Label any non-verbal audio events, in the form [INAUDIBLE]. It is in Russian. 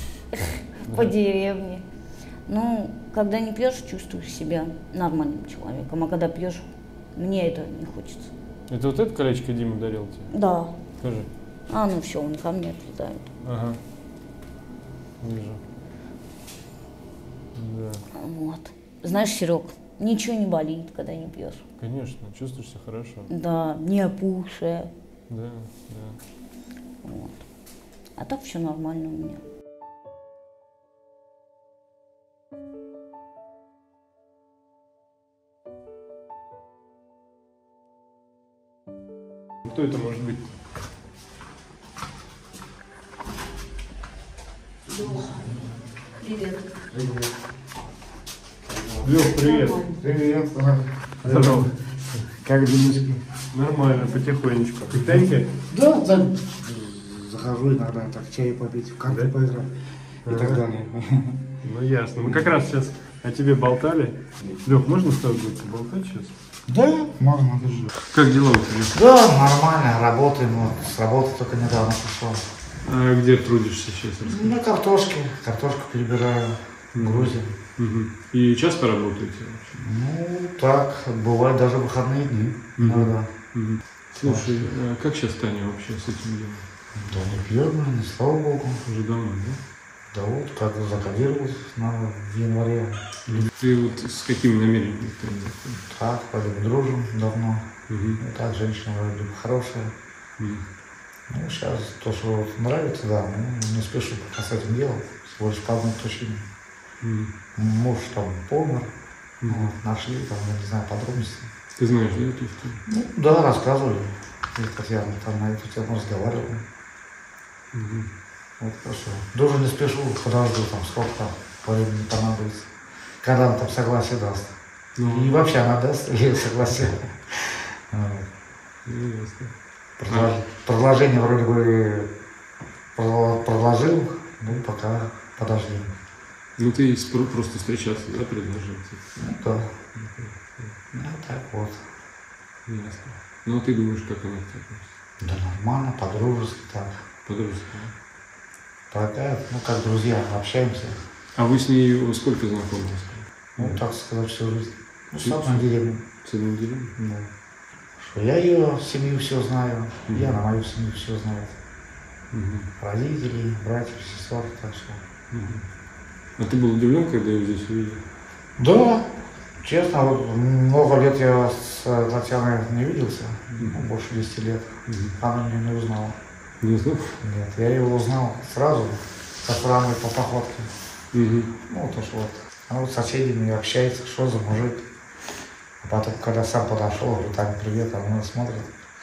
[LAUGHS] по деревне. Ну, когда не пьешь, чувствуешь себя нормальным человеком. А когда пьешь, мне это не хочется. Это вот это колечко Дима дарил тебе? Да. Скажи. А, ну все, он ко мне отлетает. Ага. Вижу. Да, Вот. Знаешь, Серег, ничего не болит, когда не пьешь. конечно, чувствуешь себя хорошо. Да, не опухшая. Да, да. Вот. А так все нормально у меня. Кто это может быть? Привет. Лех, привет. Привет. Здорово. Как делишки? Нормально, потихонечку. Танька? Да, так. Захожу иногда так чай попить, в карты Да? поиграть и так далее. Ну ясно. Мы как раз сейчас о тебе болтали. Лех, можно с тобой поболтать сейчас? Да, можно даже. Как дела у тебя? Да, нормально, работаем. Вот, с работы только недавно пришел. А где трудишься сейчас? На картошке, картошку перебираю, грузим. Мгм. И часто работаете вообще? Ну, так, бывает даже выходные дни Мгм. иногда. Мгм. Слушай, а как сейчас Таня вообще с этим делом? Да не пьет, блин, слава богу. Уже давно, да? Да вот, как закодировалось надо в январе. Ты вот с какими намерениями заходишь? Так, бы дружим давно. И так, женщина вроде бы хорошая. Мгм. Ну, сейчас то, что нравится, да, ну, не спешу пока с этим делом, всего лишь по одной причине. Мгм. Муж там помер, Мгм. вот, нашли, там, я не знаю, подробности. Ты знаешь, да, эту историю? Ну, да, рассказывали. И Татьяна там на эту тему разговаривала. Мгм. Вот хорошо. Тоже не спешу, подожду, там, сколько там времени понадобится. Когда она там согласие даст. Ну, И вообще она даст [LAUGHS] ей согласие. Ну, ясно. Предлож- Предложение вроде бы про- предложил, ну, пока подожди. Ну, ты просто встречаться, да, предложил? Да. Ну, так вот. Ясно. Ну, а ты думаешь, как она к тебе? Да нормально, по-дружески так. По-дружески, да? Такая, ну, как друзья, общаемся. А вы с ней сколько знакомы? Ну, так сказать, всю жизнь. Ну, с одной деревни. С одной деревни? Ну, что я ее семью все знаю, Мгм. я на мою семью все знаю. Мгм. Родителей, братьев, сестер, так что. Мгм. А ты был удивлен, когда ее здесь увидел? Да, честно, вот много лет я с э, Татьяной не виделся, ну, больше 10 лет. Мгм. Она меня не узнала. Не знал? Нет, я его узнал сразу, как рамой по походке. Мгм. Ну, то, что вот. А вот с соседями общается, что за мужик. Потом, когда сам подошел, говорю, Таня, привет, а она смотрит